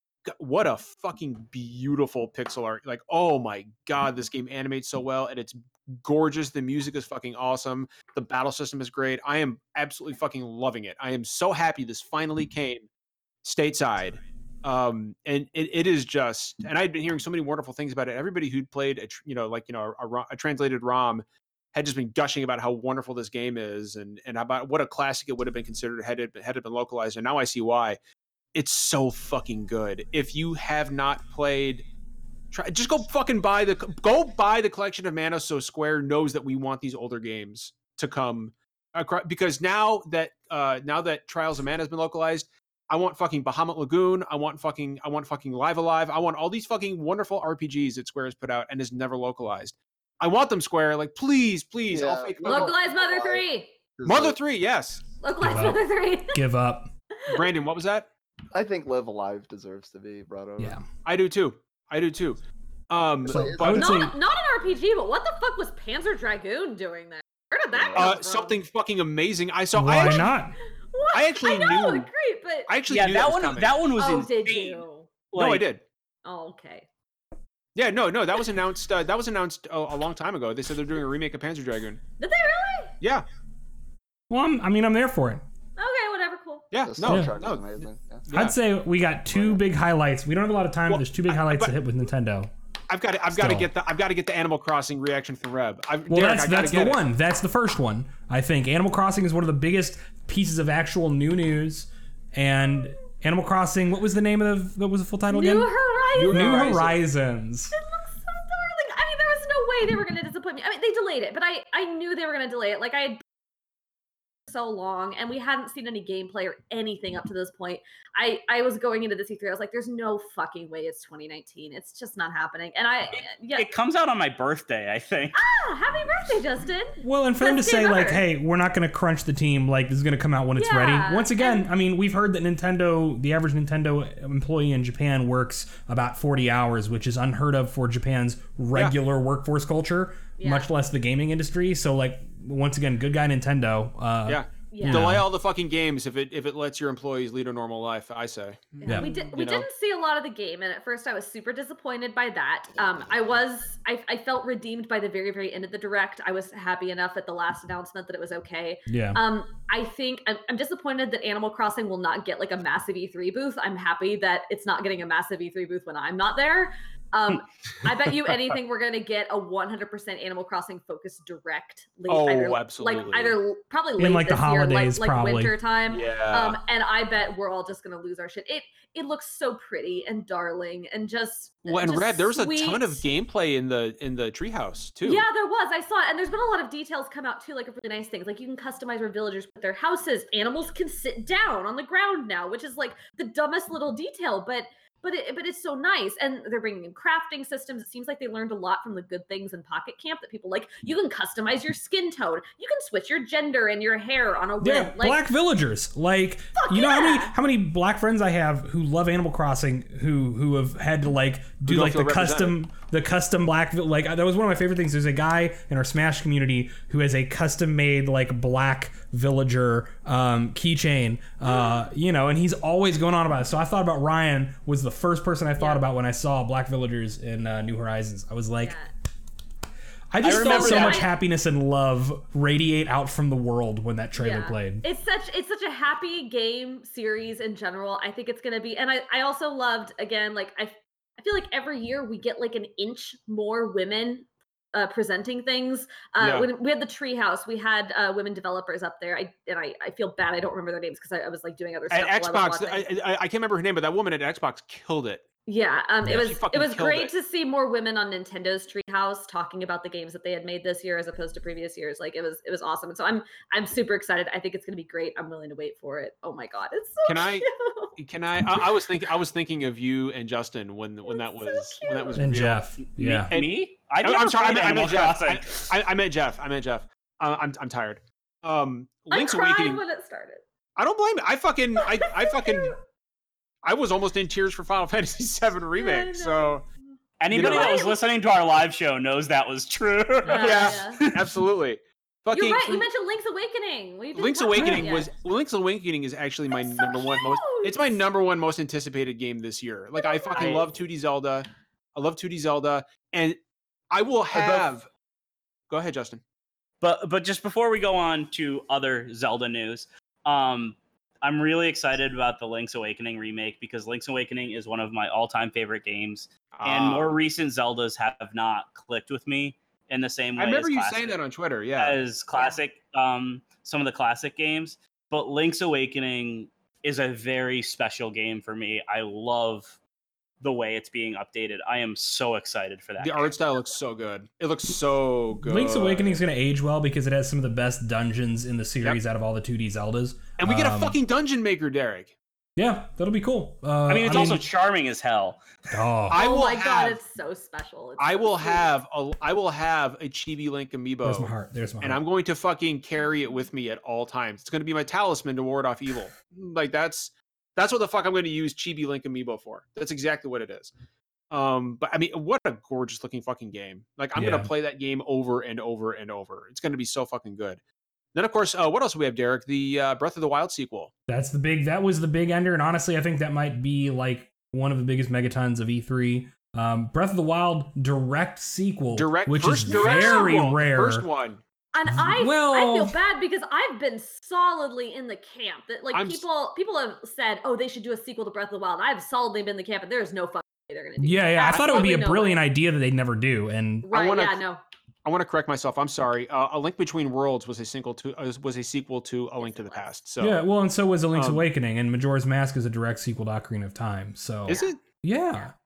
g- what a fucking beautiful pixel art. Like, oh my god, this game animates so well and it's gorgeous. The music is fucking awesome. The battle system is great. I am absolutely fucking loving it. I am so happy this finally came stateside. Um, and it, it is just, and I've been hearing so many wonderful things about it. Everybody who'd played, a, tr- you know, like, you know, a, ro- a translated ROM had just been gushing about how wonderful this game is and, and about what a classic it would have been considered had it, had it been localized. And now I see why it's so fucking good. If you have not played, try just go fucking buy the go buy the collection of Mana. So Square knows that we want these older games to come across because now that uh now that Trials of Mana has been localized, I want fucking Bahamut Lagoon. I want fucking I want fucking Live Alive. I want all these fucking wonderful RPGs that Square has put out and is never localized. I want them Square. Like please, please, I'll Yeah. fake Local- Mother, Localized Mother Localized. 3. Mother Three. Yes, Localized Wow. Mother 3. Give up. Brandon, what was that? I think Live Alive deserves to be brought over. Yeah. I do too. I do too. Um, So, I but- would Not, not an RPG, but what the fuck was Panzer Dragoon doing there? Where did that come uh, from? something fucking amazing. I saw. I Why actually, not? What? I actually know, knew- great, but I actually yeah, knew that, that, was one coming. that one was oh, insane. did you? no, I Like, did. Oh, okay. Yeah, no, no, that was announced. Uh, that was announced a, a long time ago. They said they're doing a remake of Panzer Dragoon. Did they really? Yeah, Well, I'm, I mean, I'm there for it. Okay, whatever. Cool. yeah, The Star no, Trek is no. amazing. Yeah. yeah. I'd say we got two big highlights. We don't have a lot of time, Well, but there's two big highlights but- to hit with Nintendo. I've got to, I've got to Still. get the, I've got to get the Animal Crossing reaction from Reb. I, Well, Derek, that's I gotta that's the get it. one. That's the first one. I think Animal Crossing is one of the biggest pieces of actual new news. And Animal Crossing, what was the name of the, what was the full title New again? Horizons. New Horizons. Horizons. It looks so darling. I mean, there was no way they were going to disappoint me. I mean, they delayed it, but I I knew they were going to delay it. Like I had so long, and we hadn't seen any gameplay or anything up to this point. I I was going into the C3. I was like, "There's no fucking way it's 2019. It's just not happening." And I yeah, It comes out on my birthday, I think. ah, happy birthday, Justin. Well, and for them to Let's do say like, another. "Hey, we're not going to crunch the team. Like, this is going to come out when it's Yeah, ready." Once again, and- I mean, we've heard that Nintendo, the average Nintendo employee in Japan works about 40 hours, which is unheard of for Japan's regular workforce culture, Yeah. much less the gaming industry. So, like, once again, good guy Nintendo. Uh, Yeah. Yeah. Delay all the fucking games if it if it lets your employees lead a normal life. I say. Yeah. We did. We know? didn't see a lot of the game, and at first I was super disappointed by that. Um, I was. I, I felt redeemed by the very, very end of the direct. I was happy enough at the last announcement that it was okay. Yeah. Um, I think I'm, I'm disappointed that Animal Crossing will not get like a massive E3 booth. I'm happy that it's not getting a massive E3 booth when I'm not there. Um, I bet you anything we're gonna get a 100% Animal Crossing focused direct. Late, Oh, Like absolutely. either probably In, late like, the this holidays, year, like, probably. like winter time. Yeah. Um, and I bet we're all just gonna lose our shit. It it looks so pretty and darling and just well, and just Reb, there was a ton sweet. of gameplay in the in the treehouse too. Yeah, there was. I saw it, and there's been a lot of details come out too, like of really nice things. Like you can customize where villagers put their houses. Animals can sit down on the ground now, which is like the dumbest little detail, but but it, but it's so nice. And they're bringing in crafting systems. It seems like they learned a lot from the good things in Pocket Camp that people like. You can customize your skin tone. You can switch your gender and your hair on a whim. Yeah, like, black villagers. Like Fuck you know how many yeah. how many black friends I have who love Animal Crossing who who have had to like do don't like the feel custom the custom black vi- like that was one of my favorite things. There's a guy in our Smash community who has a custom made like black villager um, keychain. Uh, you know, and he's always going on about it. So I thought about Ryan was the first person I thought about when I saw black villagers in uh, New Horizons. I was like. Yeah. I just felt remember so that. much happiness and love radiate out from the world when that trailer Yeah. played. It's such it's such a happy game series in general. I think it's gonna be, and I I also loved again like I I feel like every year we get like an inch more women. Uh, presenting things. Uh, Yeah. when we had the treehouse, we had uh, women developers up there. I and I, I feel bad. I don't remember their names because I, I was like doing other stuff. At while I was Xbox, watching. I, I, I can't remember her name, but that woman at Xbox killed it. Yeah, um, Yeah, it was she it fucking was killed great it. to see more women on Nintendo's Treehouse talking about the games that they had made this year as opposed to previous years. Like it was it was awesome. And so I'm I'm super excited. I think it's gonna be great. I'm willing to wait for it. Oh my god, it's so Can I- cute. Can I? I, I was thinking. I was thinking of you and Justin when when that That's so was when that cute. was And revealed. Jeff, yeah. Me? And- me? I've I'm, never I'm sorry. I played meant, I Animal meant Jeff. I, Crossing. I, I meant Jeff. I meant Jeff. Uh, I'm I'm tired. Um, I Link's cried Awakening. when it started. I don't blame it. I fucking I, I So fucking cute. I was almost in tears for Final Fantasy VII remake. So Anybody You know- that was listening to our live show knows that was true. Yeah, Yeah. absolutely. Fucking You're right. You mentioned Link's Awakening. We didn't Link's talk about it Awakening yet. was Link's Awakening is actually my It's so number one most. It's my huge! number one most anticipated game this year. Like I fucking Right. love 2D Zelda. I love 2D Zelda, and I will have. Go ahead, Justin. But but just before we go on to other Zelda news, um, I'm really excited about the Link's Awakening remake because Link's Awakening is one of my all-time favorite games, and Ah. more recent Zeldas have not clicked with me in the same way. I remember as you classic, saying that on Twitter. Yeah, as classic, um, some of the classic games. But Link's Awakening is a very special game for me. I love the way it's being updated. I am so excited for that. the game. art style looks so good. It looks so good. Link's Awakening is going to age well because it has some of the best dungeons in the series out of all the 2D Zeldas. and we get a um, fucking dungeon maker, Derek. Yeah, that'll be cool. Uh, I mean, it's also charming as hell. oh, I oh will my god, have. it's so special. It's I so will sweet. have a. I will have a Chibi Link amiibo. there's my heart. There's my heart. and I'm going to fucking carry it with me at all times. It's going to be my talisman to ward off evil. Like that's that's what the fuck I'm going to use Chibi Link Amiibo for. That's exactly what it is. Um, but I mean, what a gorgeous looking fucking game! Like I'm going Yeah. to play that game over and over and over. It's going to be so fucking good. Then of course, uh, what else do we have, Derek? The uh, Breath of the Wild sequel. That's the big. That was the big ender, and honestly, I think that might be like one of the biggest megatons of E3. Um, Breath of the Wild direct sequel, Direct, which first is direct very sequel, rare. First one. And Mm-hmm. I, I Well- feel bad because I've been solidly in the camp that like I'm s- people people have said, oh, they should do a sequel to Breath of the Wild. I've solidly been in the camp, and there is no fucking way they're gonna do. Yeah, that. yeah. I thought it would be a Absolutely no way. brilliant idea that they never do, and Right? wanna- yeah, no. I want to correct myself. I'm sorry. Uh, a Link Between Worlds was a single to uh, was a sequel to A Link to it the was. Past. So yeah. Well, and so was A Link's um, Awakening, and Majora's Mask is a direct sequel to Ocarina of Time. So is it? yeah.